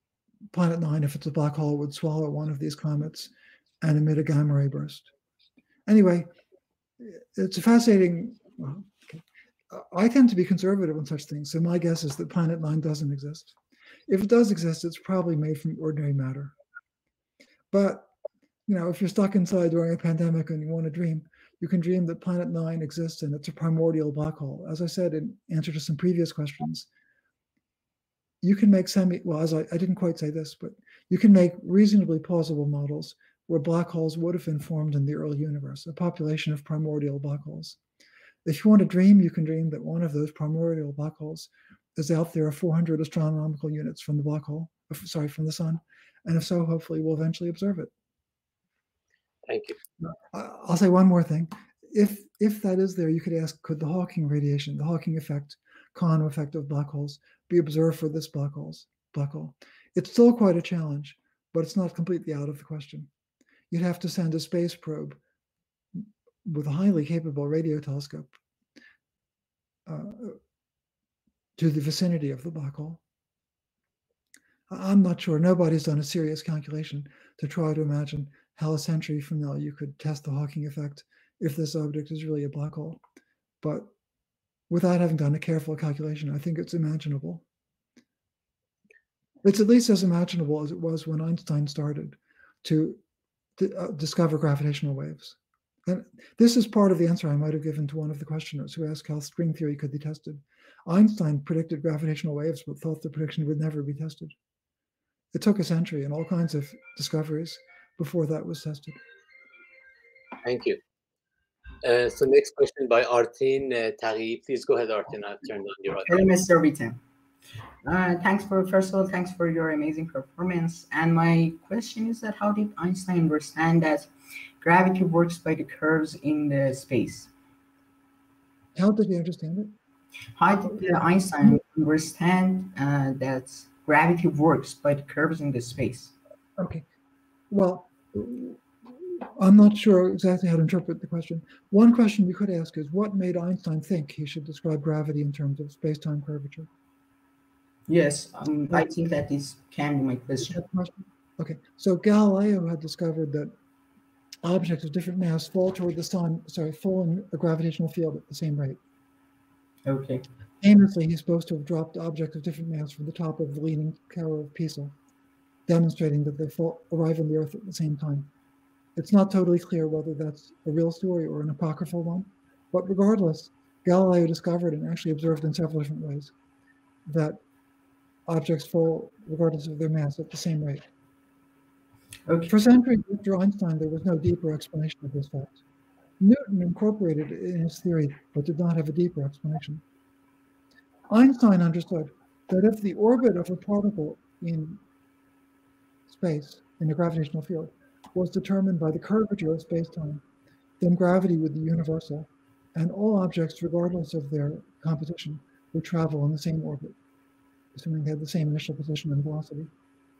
Planet Nine, if it's a black hole, would swallow one of these comets and emit a gamma ray burst. Anyway, it's a fascinating. Well, okay. I tend to be conservative on such things, so my guess is that Planet Nine doesn't exist. If it does exist, it's probably made from ordinary matter. But you know, if you're stuck inside during a pandemic and you want to dream, you can dream that Planet Nine exists and it's a primordial black hole. As I said in answer to some previous questions, you can make semi well, as I, I didn't quite say this, but you can make reasonably plausible models where black holes would have been formed in the early universe, a population of primordial black holes. If you want to dream, you can dream that one of those primordial black holes is out there 400 astronomical units from the black hole, sorry, from the sun, and if so, hopefully we'll eventually observe it. Thank you. Uh, I'll say one more thing. If if that is there, you could ask, could the Hawking radiation, the Hawking effect, Coulomb effect of black holes, be observed for this black holes black hole? It's still quite a challenge, but it's not completely out of the question. You'd have to send a space probe with a highly capable radio telescope uh, to the vicinity of the black hole I'm not sure. Nobody's done a serious calculation to try to imagine how a century from now you could test the Hawking effect if this object is really a black hole. But without having done a careful calculation. I think it's imaginable. It's at least as imaginable as it was when Einstein started to uh, discover gravitational waves. And this is part of the answer I might have given to one of the questioners who asked how string theory could be tested. Einstein predicted gravitational waves, but thought the prediction would never be tested. It took a century and all kinds of discoveries before that was tested. Thank you. Uh, so next question by Artin uh, Taghi. Please go ahead, Artin. I've turned on your Hello, Mr. Witten. Uh, thanks for, first of all, thanks for your amazing performance. And my question is that how did Einstein understand that gravity works by the curves in the space? How did he understand it? How did Einstein understand uh, that gravity works by the curves in the space? Okay. Well, I'm not sure exactly how to interpret the question. One question we could ask is what made Einstein think he should describe gravity in terms of space-time curvature? Yes, um, I think that is can be my question. Okay, so Galileo had discovered that objects of different mass fall toward the sun, sorry, fall in a gravitational field at the same rate. Okay. Famously, he's supposed to have dropped objects of different mass from the top of the Leaning Tower of Pisa, demonstrating that they fall, arrive on the Earth at the same time. It's not totally clear whether that's a real story or an apocryphal one, but regardless, Galileo discovered and actually observed in several different ways that objects fall regardless of their mass at the same rate. Okay. For centuries after Einstein, there was no deeper explanation of this fact. Newton incorporated it in his theory, but did not have a deeper explanation. Einstein understood that if the orbit of a particle in space, in a gravitational field, was determined by the curvature of space-time, then gravity would be universal, and all objects, regardless of their composition, would travel in the same orbit, assuming they had the same initial position and velocity.